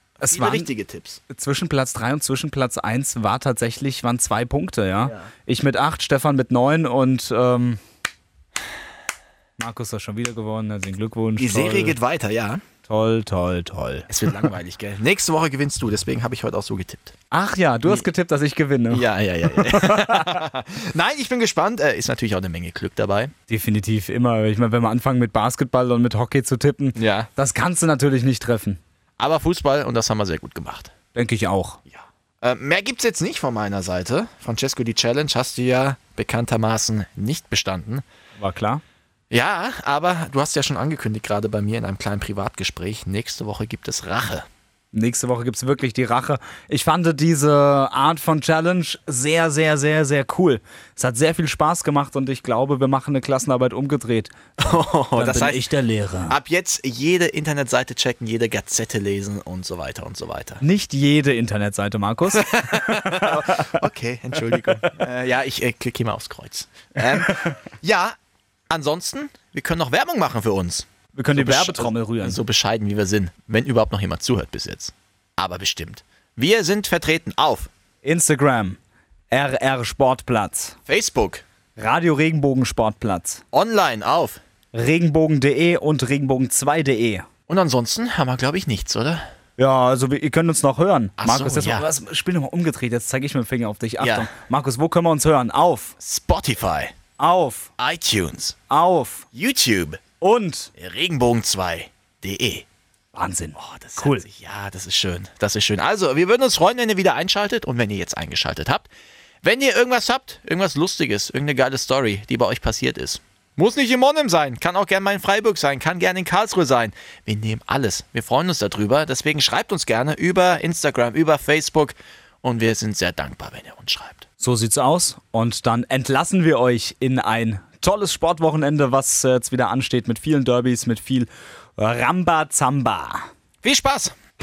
Es waren richtige Tipps. zwischen Platz 3 und zwischen Platz 1 war tatsächlich, waren zwei Punkte, ja. Ich mit acht, Stefan mit neun und ähm, Markus hat schon wieder gewonnen. Herzlichen Glückwunsch. Die toll, Serie geht weiter, ja. Toll, toll, toll. Es wird langweilig, gell? Nächste Woche gewinnst du, deswegen habe ich heute auch so getippt. Ach ja, du hast getippt, dass ich gewinne. Ja, ja, ja. ja. Nein, ich bin gespannt. Äh, ist natürlich auch eine Menge Glück dabei. Definitiv immer. Ich meine, wenn wir anfangen mit Basketball und mit Hockey zu tippen, Ja. das kannst du natürlich nicht treffen. Aber Fußball, und das haben wir sehr gut gemacht. Denke ich auch. Äh, mehr gibt's jetzt nicht von meiner Seite. Francesco, die Challenge hast du ja bekanntermaßen nicht bestanden. War klar. Ja, aber du hast ja schon angekündigt, gerade bei mir in einem kleinen Privatgespräch, nächste Woche gibt es Rache. Nächste Woche gibt es wirklich die Rache. Ich fand diese Art von Challenge sehr, sehr, sehr, sehr cool. Es hat sehr viel Spaß gemacht und ich glaube, wir machen eine Klassenarbeit umgedreht. Oh, Dann das bin heißt, ich der Lehrer. ab jetzt jede Internetseite checken, jede Gazette lesen und so weiter und so weiter. Nicht jede Internetseite, Markus. Okay, Entschuldigung. äh, ja, ich äh, klicke hier mal aufs Kreuz. Ähm, ja, ansonsten, wir können noch Werbung machen für uns. Wir können die besch- Werbetrommel rühren. So bescheiden wie wir sind, wenn überhaupt noch jemand zuhört bis jetzt. Aber bestimmt. Wir sind vertreten auf Instagram, RR Sportplatz, Facebook, Radio Regenbogen Sportplatz, online auf. regenbogen.de und regenbogen2.de. Und ansonsten haben wir, glaube ich, nichts, oder? Ja, also wir, ihr könnt uns noch hören. Ach Markus, so, jetzt ja. mal, was, spiel nochmal umgedreht, jetzt zeige ich mit dem Finger auf dich. Achtung. Ja. Markus, wo können wir uns hören? Auf, Spotify, auf, iTunes, auf YouTube, und regenbogen2.de. Wahnsinn. Oh, das Cool. Sich, ja, das ist schön. Das ist schön. Also, wir würden uns freuen, wenn ihr wieder einschaltet und wenn ihr jetzt eingeschaltet habt. Wenn ihr irgendwas habt, irgendwas Lustiges, irgendeine geile Story, die bei euch passiert ist. Muss nicht in Monnem sein, kann auch gerne mal in Freiburg sein, kann gerne in Karlsruhe sein. Wir nehmen alles. Wir freuen uns darüber. Deswegen schreibt uns gerne über Instagram, über Facebook und wir sind sehr dankbar, wenn ihr uns schreibt. So sieht's aus. Und dann entlassen wir euch in ein tolles Sportwochenende, was jetzt wieder ansteht mit vielen Derbys, mit viel Rambazamba. Viel Spaß!